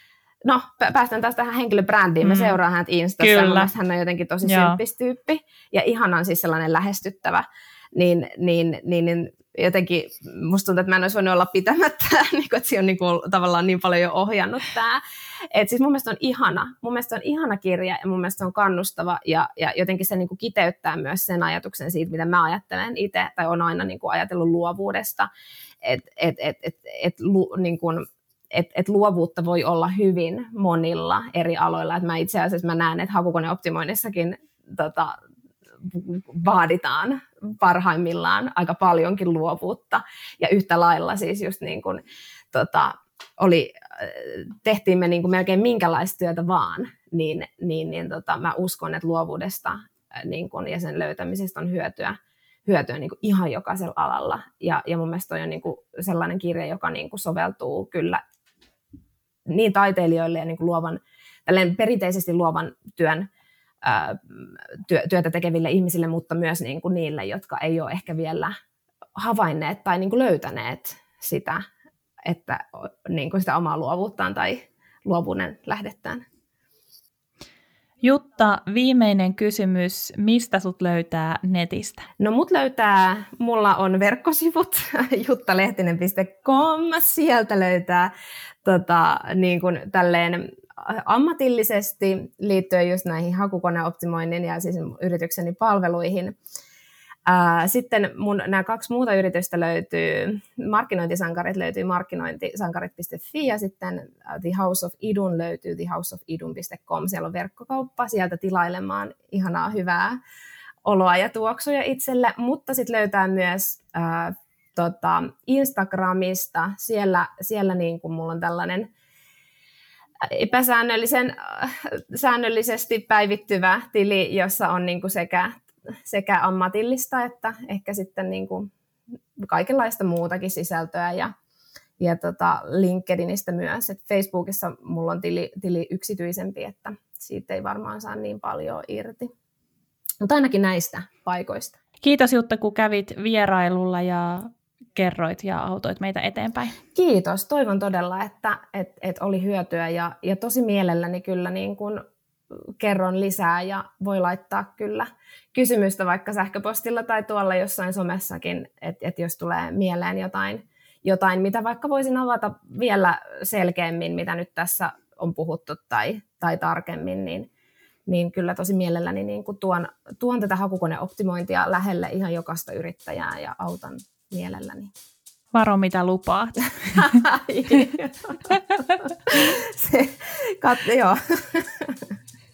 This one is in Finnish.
no, päästään taas tähän henkilöbrändiin. Mä mm. seuraan häntä Instassa. Kyllä. Hän on jotenkin tosi symppis tyyppi. Ja ihanan siis sellainen lähestyttävä. Niin, niin, niin, niin jotenkin musta tuntuu, että mä en olisi voinut olla pitämättä, niin kuin, että siinä on niin kuin, tavallaan niin paljon jo ohjannut tämä. Et siis mun mielestä on ihana, mun mielestä on ihana kirja ja mun mielestä on kannustava ja, ja jotenkin se niin kuin kiteyttää myös sen ajatuksen siitä, mitä mä ajattelen itse tai on aina niin kuin ajatellut luovuudesta, että et, et, et, et, lu, niin kuin, et, et luovuutta voi olla hyvin monilla eri aloilla. Et mä itse asiassa mä näen, että hakukoneoptimoinnissakin tota, vaaditaan parhaimmillaan aika paljonkin luovuutta. Ja yhtä lailla siis just niin kuin, tota, oli, tehtiin me niin kuin melkein minkälaista työtä vaan, niin, niin, niin tota, mä uskon, että luovuudesta niin kuin, ja sen löytämisestä on hyötyä, hyötyä niin kuin ihan jokaisella alalla. Ja, ja mun mielestä toi on niin kuin sellainen kirja, joka niin kuin soveltuu kyllä niin taiteilijoille ja niin kuin luovan, perinteisesti luovan työn työtä tekeville ihmisille, mutta myös niin kuin niille, jotka ei ole ehkä vielä havainneet tai niin kuin löytäneet sitä, että niin kuin sitä omaa luovuuttaan tai luovuuden lähdettään. Jutta, viimeinen kysymys. Mistä sut löytää netistä? No mut löytää, mulla on verkkosivut juttalehtinen.com. Sieltä löytää tota, niin kuin tälleen ammatillisesti liittyen just näihin hakukoneoptimoinnin ja siis yritykseni palveluihin. Sitten mun nämä kaksi muuta yritystä löytyy, markkinointisankarit löytyy markkinointisankarit.fi ja sitten The House of Idun löytyy thehouseofidun.com. Siellä on verkkokauppa, sieltä tilailemaan ihanaa hyvää oloa ja tuoksuja itselle, mutta sitten löytää myös ää, tota, Instagramista, siellä, siellä niin kuin mulla on tällainen epäsäännöllisen äh, säännöllisesti päivittyvä tili, jossa on niin kuin sekä, sekä ammatillista että ehkä sitten niin kuin kaikenlaista muutakin sisältöä ja, ja tota LinkedInistä myös. Et Facebookissa mulla on tili, tili yksityisempi, että siitä ei varmaan saa niin paljon irti. Mutta ainakin näistä paikoista. Kiitos Jutta, kun kävit vierailulla ja kerroit ja autoit meitä eteenpäin. Kiitos. Toivon todella, että et, et oli hyötyä ja, ja tosi mielelläni kyllä niin kun kerron lisää ja voi laittaa kyllä kysymystä vaikka sähköpostilla tai tuolla jossain somessakin, että et jos tulee mieleen jotain, jotain, mitä vaikka voisin avata vielä selkeämmin, mitä nyt tässä on puhuttu tai, tai tarkemmin, niin, niin kyllä tosi mielelläni niin kuin tuon, tuon tätä hakukoneoptimointia lähelle ihan jokaista yrittäjää ja autan mielelläni. Varo mitä lupaat. Se, kat, joo.